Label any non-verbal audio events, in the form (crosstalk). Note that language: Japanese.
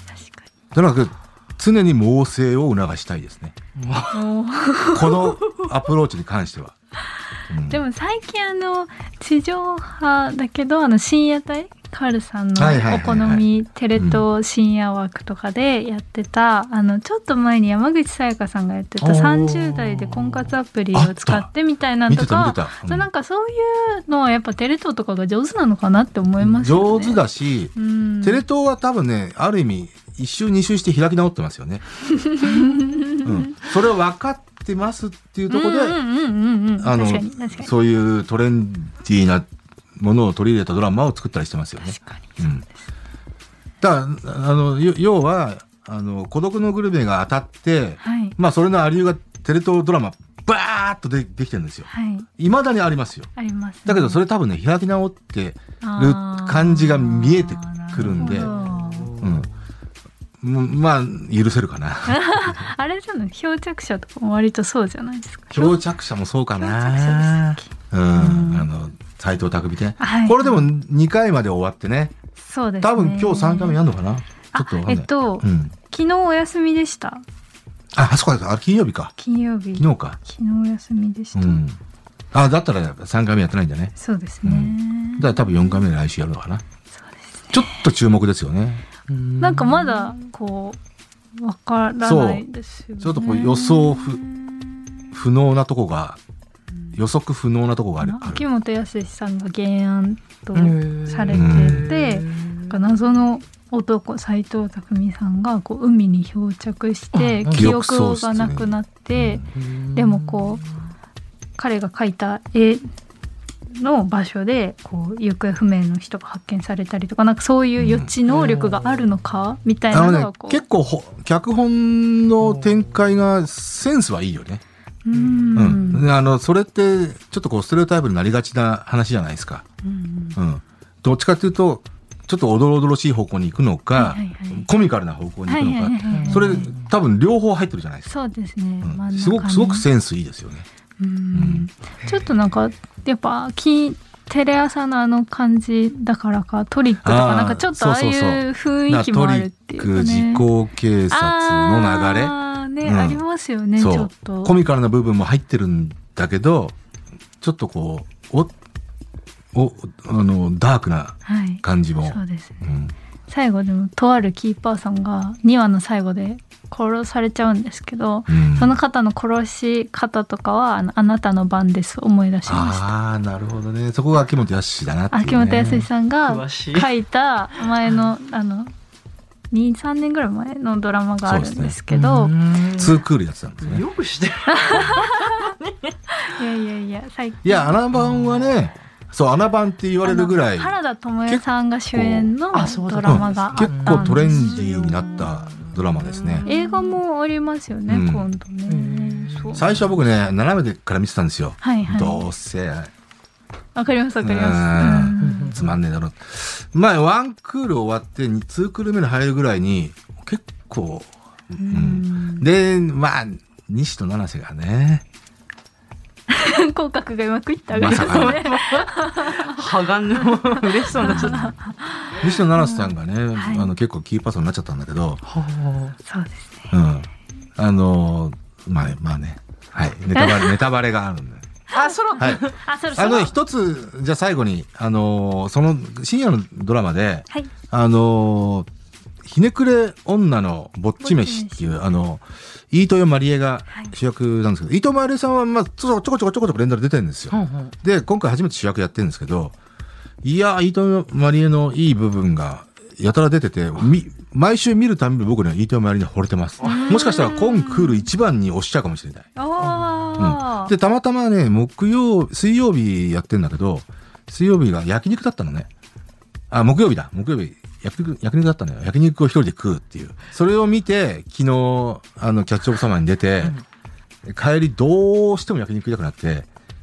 とにかく、常に猛省を促したいですね。に。おーこのアプローチに関しては。うんでも最近あの地上波だけどあの深夜帯カールさんのはいはいはいはいお好みテレ東深夜枠とかでやってた、あのちょっと前に山口さやかさんがやってたおー30代で婚活アプリを使ってみたいなの見とてた見かてた。そううんなんかそういうのはやっぱテレ東とかが上手なのかなって思いますよ上ね。手だし、うん、テレ東は多分ね、ある意味、一周二周して開き直ってますよ (laughs) ね。うん、それを分かってますっていうところで、うんうんうんうんうん、あの確かに確かにそういうトレンディーなものを取り入れたドラマを作ったりしてますよね。確かうに、ん、だから、あの、よ要は、あの、孤独のグルメが当たって、はいまあ、それのありゆうがテレ東ドラマ、バーっとでできてるんですよ。はいいまだにありますよ。あります、ね、だけど、それれ多分ね、開き直って、る感じが見えてくるんでうん。もうまあ、許せるか (laughs) な。あれじゃない漂着者とかも割とそうじゃないですか。漂着者もそうか漂着者な。でしたっけうん。あの、斎藤匠ね。はいこれでも2回まで終わってね。そうです、ね。多分今日3回目やるのかな。ちょっとわかんなあえい。っと、うん。昨日お休みでした。あ、あそこだ。あ、金曜日か。金曜日。昨日か。昨日お休みでしうた。ん。あ、だったら3回目やってないんだね。そうですね。うだから多分4回目で来週やるのかな。そうですね。ちょっと注目ですよね。うんなんかまだこうわからないですよね。ちょっとこう予想不、不能なとこが、予測不能なとこがある。あ秋る元康さんが原案とされうんてて、なんか謎の男斎藤工さんがこう海に漂着してあ記記憶喪憶失がなくなって、うんでもこう彼が描いた絵の場所でこう行方不明の人が発見されたりとかなんかそういう予知能力があるのか、みたいあなののねがこ、う結構ほ、脚本の展開がセンスはいいよね。ううんん。あの、それって、ちょっとこう、ステレオタイプになりがちな話じゃないですか。うんうん、どっちかというとちょっとおどろおどろしい方向に行くのか、はいはいはいコミカルな方向には行いくのはいか、はいはいそれ多分両方入ってるじゃないですか、そうですね、うん真ん中にすごくすごくセンスいいですよね。うんちょっとなんかやっぱきテレ朝のあの感じだからかトリックとあーかなんかちょっとああいそううそう雰囲気もあるっていうか、ね、トリック時効警察の流れ、あーね、うんありますよねちそょうっとコミカルな部分も入ってるんだけどちょっとこうおおあのダークなはい感じもそ。うですねうん最後でもとあるキーパーさんが2話の最後で殺されちゃうんですけど、うんその方の殺し方とかはあのあなたの番です思い出しましたああなるほどねそこが秋元康だなっていう、ね、秋元康さんが詳しい書いた前のあの23年ぐらい前のドラマがあるんですけどうんツークールやってたんですね。よくしてる (laughs) いやいやいや最近いや、穴番はね、そう、穴番って言われるぐらい、あの原田知世さんが主演の結構あそうだドラマがあったん結ですよ構トレンディーになったドラマですね。映画もありますよね、うん今度ねそう最初は僕ね、斜めでから見てたんですよ。はいはいどうせ、わかりますわかりますうんうんつまんねえだろ。前、ワンクール終わって、にツークール目に入るぐらいに、結構、うん。で、まあ、西と七瀬がね、 (laughs) 口角がうまくいったまさかね。はがんの嬉しそうになっちゃった。は西野七瀬さんがね、はいあの結構キーパーソンになっちゃったんだけど、あそうですね。うん、あのまあまあね、はい、ネタ (laughs) バレネタバレがあるんで。あ、そろ、はい、あ、そろそあろ。のはい。一つじゃあ最後にあのその深夜のドラマであのひねくれ女のぼっち飯っていう、あの、飯豊まりえが主役なんですけど、飯豊まりえさんは、まあ、ちょこちょこちょこちょこ連ドラ出てるんですよ。 (laughs) うんうんで、今回初めて主役やってるんですけど、いやー、飯豊まりえのいい部分が、やたら出てて、み毎週見るたびに僕には飯豊まりえに惚れてます。もしかしたらコンクール一番に押しちゃうかもしれない。あで、たまたまね、木曜、水曜日やってんだけど、水曜日が焼肉だったのね。あ、木曜日だ。木曜日。焼肉、焼肉だったのよ。焼肉を一人で食うっていう。それを見て、昨日、あの、キャッチオブサマーに出て、帰りどうしても焼肉食いたくなって、